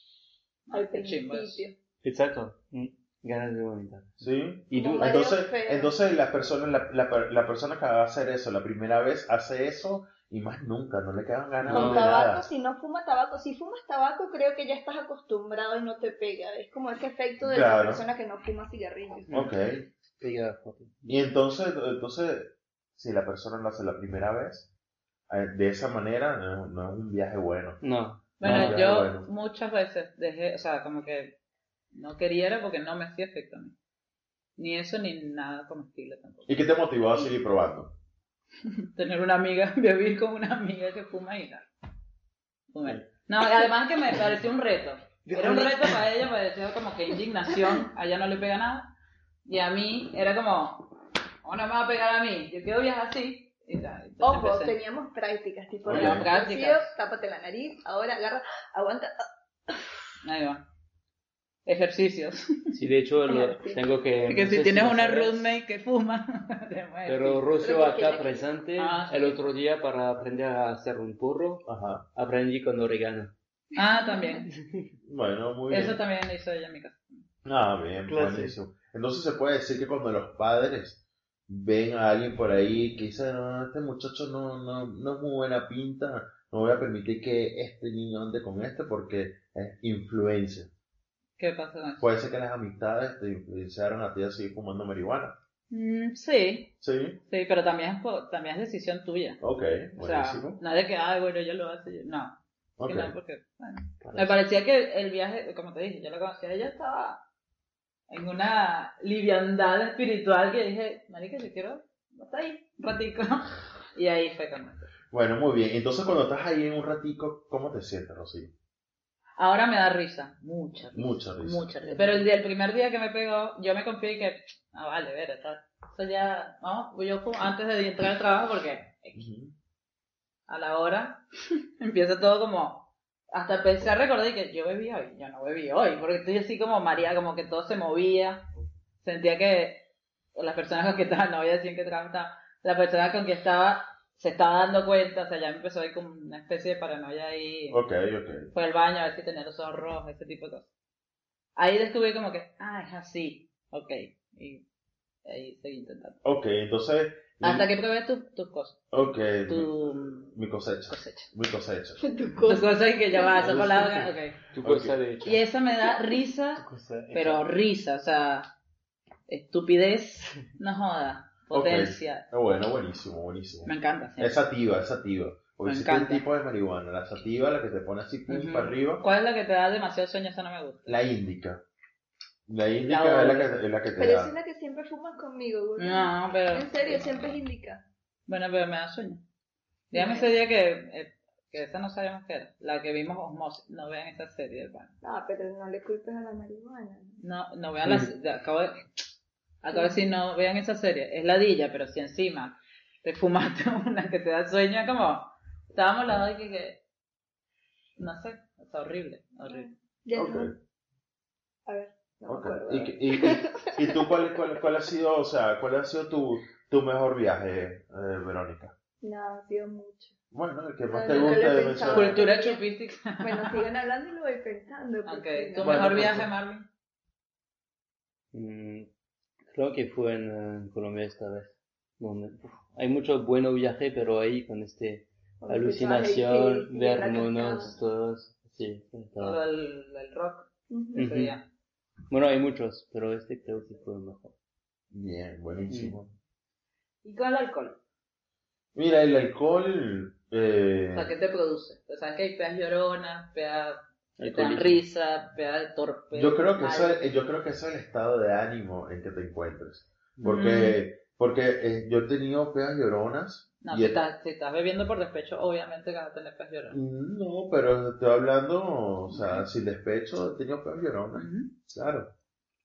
Al Qué chimbo principio. Exacto. Mm, Ganas de vomitar. Sí. Y Como tú, Mario Entonces, Feo. entonces la persona, la, la- la persona que va a hacer eso la primera vez hace eso y más nunca, no le quedan ganas Con de tabaco, nada. si no fumas tabaco, si fumas tabaco creo que ya estás acostumbrado y no te pega. Es como ese efecto de Claro. la persona que no fuma cigarrillos. Ok. pega fuerte. Y entonces, entonces, si la persona lo hace la primera vez, eh, de esa manera no, no es un viaje bueno. No. Bueno, Ah, ya, yo bueno. muchas veces dejé, o sea, como que no quería era porque no me hacía efecto a mí. Ni eso ni nada comestible tampoco. ¿Y qué te motivó a seguir probando? Tener una amiga, vivir con una amiga que fuma y nada. Fumé. No, además que me pareció un reto. Era un reto para ella, parecía como que indignación, a ella no le pega nada. Y a mí era como, oh, no me va a pegar a mí, yo quiero viajar así. Y tal. Entonces Ojo, empecé. teníamos prácticas, tipo, Ok. no, Prácticas. tío, tápate la nariz, ahora agarra, aguanta. Ahí va. Ejercicios. Sí, de hecho, lo- tengo que... que no si sé tienes lo una sabes, roommate que fuma, te mueres. Pero Rocio Pero porque acá ya- presente, Ah, sí. el otro día para aprender a hacer un porro, Ajá. aprendí con orégano. Ah, también. Bueno, muy bien. Eso también lo hizo ella en mi casa. Ah, bien, Clase. buenísimo. Entonces se puede decir que cuando los padres ven a alguien por ahí que dice, no, este muchacho no, no, no es muy buena pinta, no voy a permitir que este niño ande con este porque es influencia. ¿Qué pasa con eso? Puede ser que las amistades te influenciaron a ti a seguir fumando marihuana. Mm, sí, Sí, sí, pero también es, po- también es decisión tuya. ok, O sea, buenísimo. nadie que, ay, bueno, ella lo hace. yo-". No, Ok, que no, porque, bueno. Claro. Me parecía que el viaje, como te dije, yo la conocía, ella estaba en una liviandad espiritual que dije, marica, yo quiero estar ahí un ratico. Y ahí fue cuando empecé. Bueno, muy bien. Entonces cuando estás ahí en un ratico, ¿cómo te sientes, Rocío? Ahora me da risa, mucha risa. Mucha risa. Mucha risa. Pero el, día- el primer día que me pegó, yo me confié y que, ah, vale, ver, está. Eso ya, vamos, yo fu- antes de entrar al trabajo, porque Ujú. a la hora empieza todo como. Hasta empecé a recordar y que yo bebí hoy, yo no bebí hoy, porque estoy así como María, como que todo se movía. Sentía que las personas con que estaba, no voy a decir que trabajo estaba, la persona con que estaba se estaba dando cuenta, o sea, ya me empezó a ir como una especie de paranoia ahí Ok, ok. fue al baño a ver si tenía los ojos rojos, ese tipo de cosas. Ahí descubrí como que, ah, es así, ok. Y ahí seguí intentando. Ok, entonces... Hasta que probé tu- tus cosas, Ok, tu mi cosecha, cosecha. mi cosecha. Tu Tus cosa. Pues cosas que ya va, esa palabra, ok. Tu Ok. cosa de hecho. Y eso me da Tu risa, cosa hecha. pero risa, o sea, estupidez, no joda, potencia. Ah, Bueno, buenísimo, buenísimo. Me encanta, sí. Es sativa, es sativa. O existe un encanta. tipo de marihuana, la sativa, la que te pone así pum, Ujú. para arriba. ¿Cuál es la que te da demasiado sueño? Esa no me gusta. La índica. La índica La es, la odio. que, es la que te Pero esa da. es la que siempre fumas conmigo, güey. No, pero. En serio, siempre es indica. Bueno, pero me da sueño. Dígame ese día que, eh, que esa no sabíamos qué era. La que vimos Osmosis. No vean esa serie, hermano. Ah, pero no le culpes a la marihuana. No, no vean las. ya, Acabo de, acabo de decir, no vean esa serie. Es ladilla, pero si encima te fumaste una que te da sueño, es como. Estábamos las dos y que. que- no sé, es horrible, horrible. Ya Ok, no. A ver, no ok. me acuerdo. ¿Y, qué- y- y- y tú cuál, cuál, cuál ha sido, o sea, cuál ha sido tu, tu mejor viaje, eh, Verónica? No, ha sido mucho. Bueno, el que No, más te Ah, nunca gusta lo he de Venezuela. pensado. Cultu- Cultura chupística. Bueno, sigan hablando y lo voy pensando. Ok, porque tu no- Bueno, mejor pues, viaje, sí. Marvin. Mm, creo que fue en, eh, en Colombia esta vez. Donde, uf, hay mucho bueno viaje, pero ahí con este porque alucinación, tú vas a ir y- y en la vernos cascada. todos. Sí, Lo estaba- del, del rock. Ujú. Ese Ujú. día. Bueno, hay muchos, pero este creo que fue el mejor. Bien, buenísimo. ¿Y con el alcohol? Mira, el alcohol. eh, O sea, ¿qué te produce? O sea, que hay pedas lloronas, pedas que te dan Alcoholismo. risa, pedas torpes. yo creo que mal. eso, es- yo creo que eso es el estado de ánimo en que te encuentres. Porque, porque eh, yo he tenido pedas lloronas. Mm. No, y si he- estás, si estás bebiendo por despecho, obviamente que vas a tener pedas lloronas. No, pero estoy hablando, o sea, sin despecho, he tenido pedas lloronas, Ujú. claro.